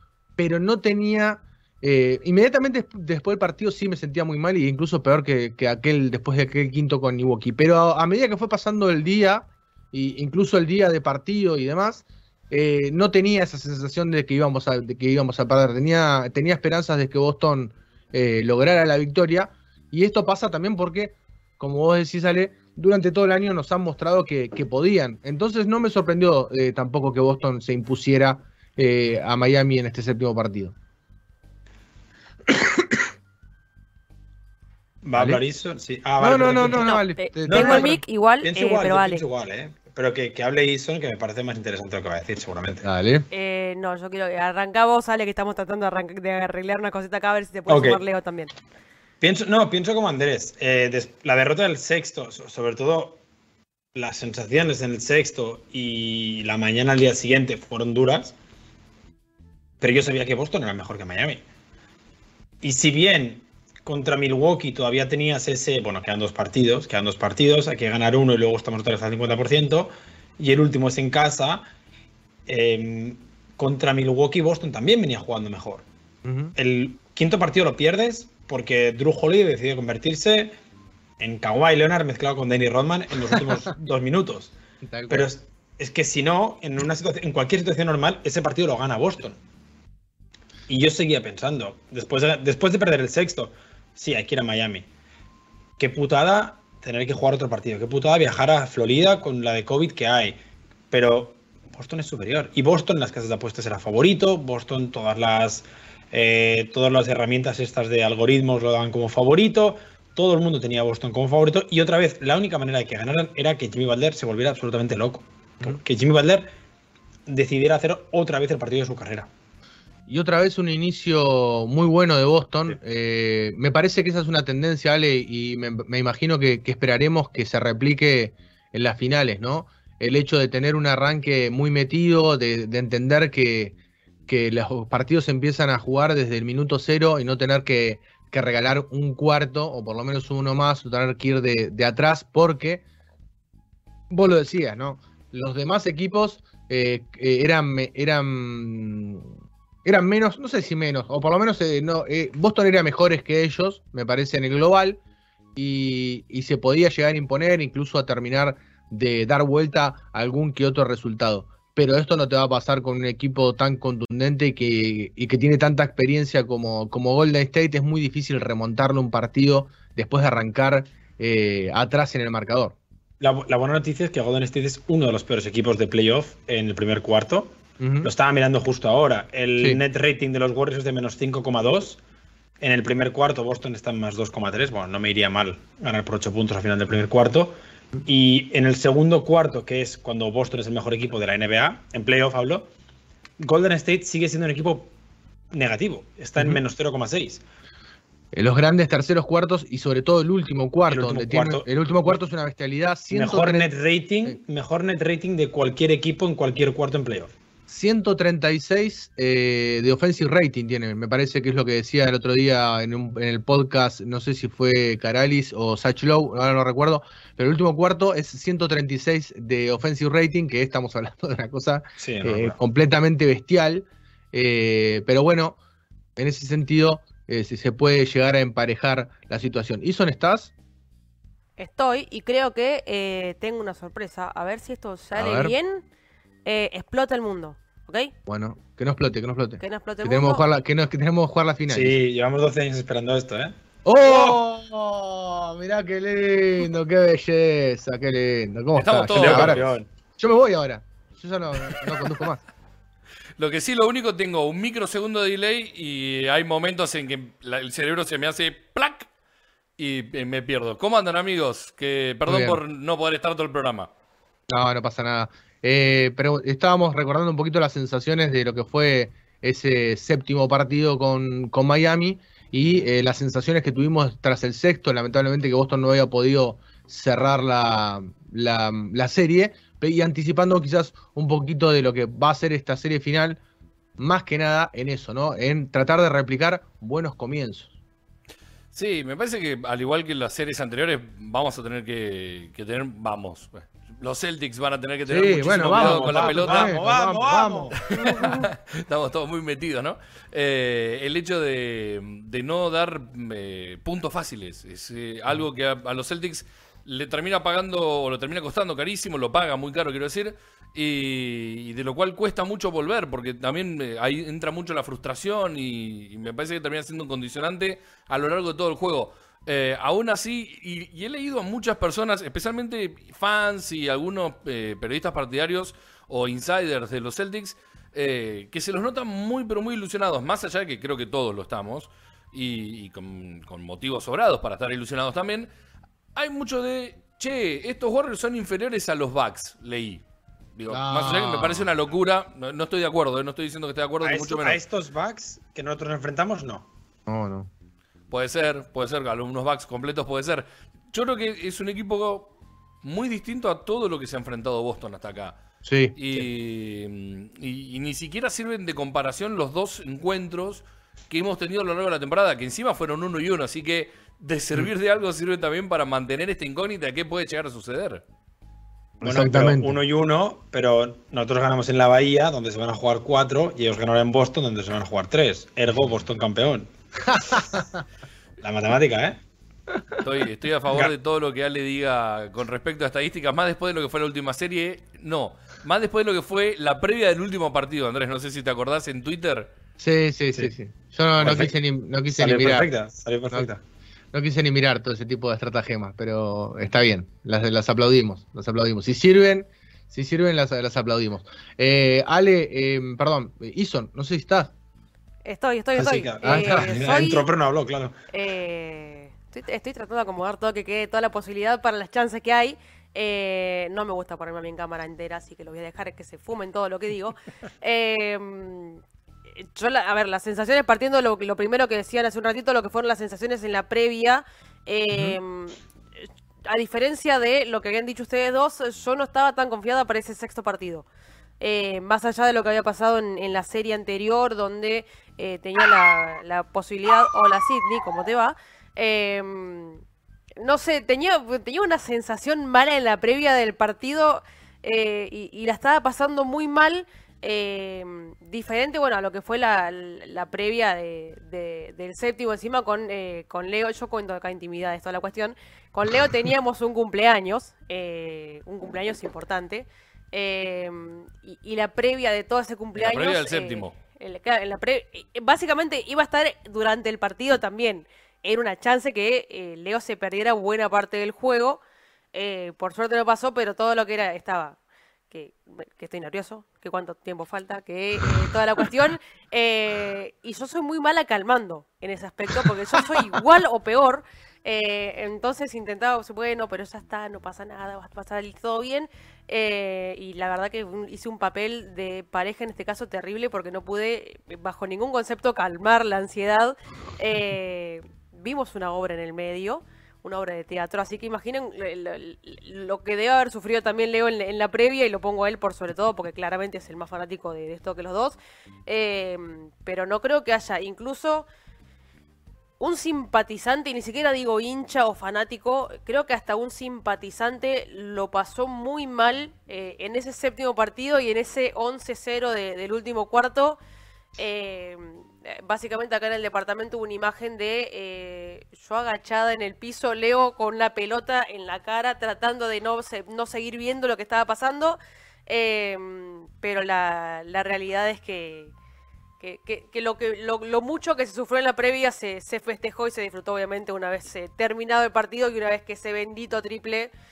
pero no tenía eh, inmediatamente después del partido sí me sentía muy mal y incluso peor que, aquel después de aquel quinto con Iwoki. Pero a, medida que fue pasando el día, e incluso el día de partido y demás, eh, no tenía esa sensación de que íbamos a, que íbamos a perder. Tenía, tenía esperanzas de que Boston eh, lograra la victoria. Y esto pasa también porque, como vos decís, Ale, durante todo el año nos han mostrado que, que podían. Entonces no me sorprendió tampoco que Boston se impusiera a Miami en este séptimo partido. ¿Va a hablar Ison? Sí. Ah, no, no, no, no, vale. Tengo el mic igual, eh, pero vale. igual, ¿eh? Pero que, que hable Ison, que me parece más interesante lo que va a decir, seguramente. Dale. Eh, no, yo quiero que arrancamos, Ale, que estamos tratando de, arreglar una cosita acá, a ver si te puede okay. sumar Leo también. Pienso, no, pienso como Andrés. Eh, la derrota del sexto, sobre todo las sensaciones en el sexto y la mañana al día siguiente fueron duras, pero yo sabía que Boston era mejor que Miami. Y si bien contra Milwaukee todavía tenías ese, bueno, quedan dos partidos, quedan dos partidos, hay que ganar uno y luego estamos otra vez al 50%, y el último es en casa, em, contra Milwaukee Boston también venía jugando mejor. El quinto partido lo pierdes porque Drew Holiday decide convertirse en Kawhi Leonard mezclado con Danny Rodman en los últimos dos minutos. Pero es, que si no, en, una situación, en cualquier situación normal, ese partido lo gana Boston. Y yo seguía pensando, después de, después de perder el sexto, sí, hay que ir a Miami. Qué putada tener que jugar otro partido. Qué putada viajar a Florida con la de COVID que hay. Pero Boston es superior. Y Boston en las casas de apuestas era favorito. Boston todas las, eh, todas las herramientas estas de algoritmos lo daban como favorito. Todo el mundo tenía a Boston como favorito. Y otra vez, la única manera de que ganaran era que Jimmy Butler se volviera absolutamente loco. Que Jimmy Butler decidiera hacer otra vez el partido de su carrera. Y otra vez un inicio muy bueno de Boston. Eh, me parece que esa es una tendencia, Ale, y me, imagino que, esperaremos que se replique en las finales, ¿no? El hecho de tener un arranque muy metido, de, entender que, los partidos empiezan a jugar desde el minuto cero y no tener que, regalar un cuarto, o por lo menos uno más, o tener que ir de, atrás, porque, vos lo decías, ¿no? Los demás equipos eh, eran, eran eran menos, no sé si menos, o por lo menos eh, no, eh, Boston era mejores que ellos, me parece, en el global, y, se podía llegar a imponer, incluso a terminar de dar vuelta a algún que otro resultado. Pero esto no te va a pasar con un equipo tan contundente y que, y que tiene tanta experiencia como, como Golden State. Es muy difícil remontarle un partido después de arrancar eh, atrás en el marcador. La, la, buena noticia es que Golden State es uno de los peores equipos de playoff en el primer cuarto. Lo estaba mirando justo ahora. El net rating de los Warriors es de menos 5,2 En el primer cuarto Boston está en más 2,3. Bueno, no me iría mal ganar por 8 puntos al final del primer cuarto. Y en el segundo cuarto, que es cuando Boston es el mejor equipo de la NBA, en playoff hablo, Golden State sigue siendo un equipo negativo. Está en menos 0,6. los grandes terceros cuartos y sobre todo el último cuarto, el último donde cuarto, tiene, el último cuarto es una bestialidad. Mejor net rating, mejor net rating de cualquier equipo en cualquier cuarto en playoff. 136 eh, de offensive rating tiene, me parece que es lo que decía el otro día en, el podcast, no sé si fue Caralis o Low, ahora no recuerdo, pero el último cuarto es 136 de offensive rating, que estamos hablando de una cosa eh, completamente bestial, eh, pero bueno, en ese sentido si se puede llegar a emparejar la situación. ¿Ison estás? Estoy y creo que tengo una sorpresa, a ver si esto sale bien. Explota el mundo. ¿Ok? Bueno, que no explote, que no explote. Que no explote que tenemos, jugar la, que, tenemos que jugar la final. Sí, llevamos 12 años esperando esto, ¿eh? ¡Oh! Mirá qué lindo, qué belleza, qué lindo. ¿Cómo Estamos está? todos Yo me voy ahora. Yo ya no, no conduzco más. Lo que sí, lo único, tengo un microsegundo de delay y hay momentos en que el cerebro se me hace ¡plac! y me pierdo. ¿Cómo andan, amigos? Que Perdón por no poder estar todo el programa. No, no pasa nada. Eh, pero estábamos recordando un poquito las sensaciones de lo que fue ese séptimo partido con, Miami y eh, las sensaciones que tuvimos tras el sexto, lamentablemente que Boston no había podido cerrar la, la, serie, y anticipando quizás un poquito de lo que va a ser esta serie final, más que nada en eso, ¿no? En tratar de replicar buenos comienzos. Sí, me parece que al igual que en las series anteriores, vamos a tener que, que tener, vamos, los Celtics van a tener que tener muchísimo bueno, cuidado con la pelota. Vamos, vamos, vamos. Estamos todos muy metidos, ¿no? Eh, el hecho de, no dar eh, puntos fáciles es eh, algo que a, los Celtics le termina pagando o lo termina costando carísimo, lo paga muy caro, quiero decir, y, de lo cual cuesta mucho volver, porque también ahí entra mucho la frustración y, y me parece que termina siendo un condicionante a lo largo de todo el juego. Eh, aún así, y, he leído a muchas personas, especialmente fans y algunos eh, periodistas partidarios o insiders de los Celtics, eh, que se los notan muy, pero muy ilusionados, más allá de que creo que todos lo estamos, y, con, motivos sobrados para estar ilusionados también. Hay mucho de, che, estos Warriors son inferiores a los Bucks, leí. Digo, más allá que me parece una locura, no, estoy de acuerdo, no estoy diciendo que esté de acuerdo, mucho menos. A estos Bucks que nosotros enfrentamos, no. No, no. Puede ser, puede ser, unos backs completos puede ser. Yo creo que es un equipo muy distinto a todo lo que se ha enfrentado Boston hasta acá. Sí. Y, ni siquiera sirven de comparación los dos encuentros que hemos tenido a lo largo de la temporada, que encima fueron uno y uno, así que de servir de algo sirve también para mantener esta incógnita de qué puede llegar a suceder. Bueno, Exactamente. uno y uno, pero nosotros ganamos en la Bahía, donde se van a jugar cuatro, y ellos ganaron en Boston, donde se van a jugar tres. Ergo, Boston campeón. La matemática, ¿eh? Estoy, estoy a favor de todo lo que Ale diga con respecto a estadísticas, más después de lo que fue la última serie, no, más después de lo que fue la previa del último partido, Andrés, no sé si te acordás en Twitter. Sí, sí, sí, sí. Yo no, quise ni, no quise ni mirar. Perfecta, salió perfecta. No, quise ni mirar todo ese tipo de estratagemas, pero está bien, las, las aplaudimos, las aplaudimos. Si sirven, si sirven, las, las aplaudimos. Eh, Ale, eh, perdón, Ison, no sé si estás. Estoy, estoy, estoy. Ah, eh, entró, pero no habló, claro. Eh, estoy, tratando de acomodar todo, que quede toda la posibilidad para las chances que hay. Eh, no me gusta ponerme a mi en cámara entera, así que lo voy a dejar que se fumen todo lo que digo. yo, a ver, las sensaciones, partiendo de lo, lo, primero que decían hace un ratito, lo que fueron las sensaciones en la previa. A diferencia de lo que habían dicho ustedes dos, yo no estaba tan confiada para ese sexto partido. más allá de lo que había pasado en, en la serie anterior, donde eh, tenía la, posibilidad, o la Sydney, como te va, em, no sé, tenía, tenía una sensación mala en la previa del partido eh, y, la estaba pasando muy mal. Em, diferente, bueno, a lo que fue la, previa del séptimo encima con, eh, con Leo, yo cuento acá intimidad, toda la cuestión, con Leo teníamos un cumpleaños, un cumpleaños importante, em, y, la previa de todo ese cumpleaños... La previa del séptimo básicamente iba a estar durante el partido también. Era una chance que eh, Leo se perdiera buena parte del juego. Eh, por suerte no pasó, pero todo lo que era estaba. Que, estoy nervioso, que cuánto tiempo falta, que eh, toda la cuestión. Eh, y yo soy muy mala calmando en ese aspecto, porque yo soy igual o peor. Eh, entonces intentaba, bueno, pero ya está, no pasa nada, va a pasar todo bien. y la verdad que hice un papel de pareja en este caso terrible porque no pude, bajo ningún concepto, calmar la ansiedad. vimos una obra en el medio una obra de teatro. Así que imaginen lo, que debe haber sufrido también Leo en, la previa, y lo pongo a él por sobre todo, porque claramente es el más fanático de, esto que los dos. Eh, pero no creo que haya incluso un simpatizante, y ni siquiera digo hincha o fanático, creo que hasta un simpatizante lo pasó muy mal eh, en ese séptimo partido y en ese 11-0 del último cuarto. Eh, básicamente acá en el departamento hubo una imagen de eh, yo agachada en el piso, Leo con la pelota en la cara, tratando de no, no seguir viendo lo que estaba pasando. Em, pero la, realidad es que, que, lo, que lo, mucho que se sufrió en la previa se, festejó y se disfrutó obviamente una vez terminado el partido y una vez que ese bendito triple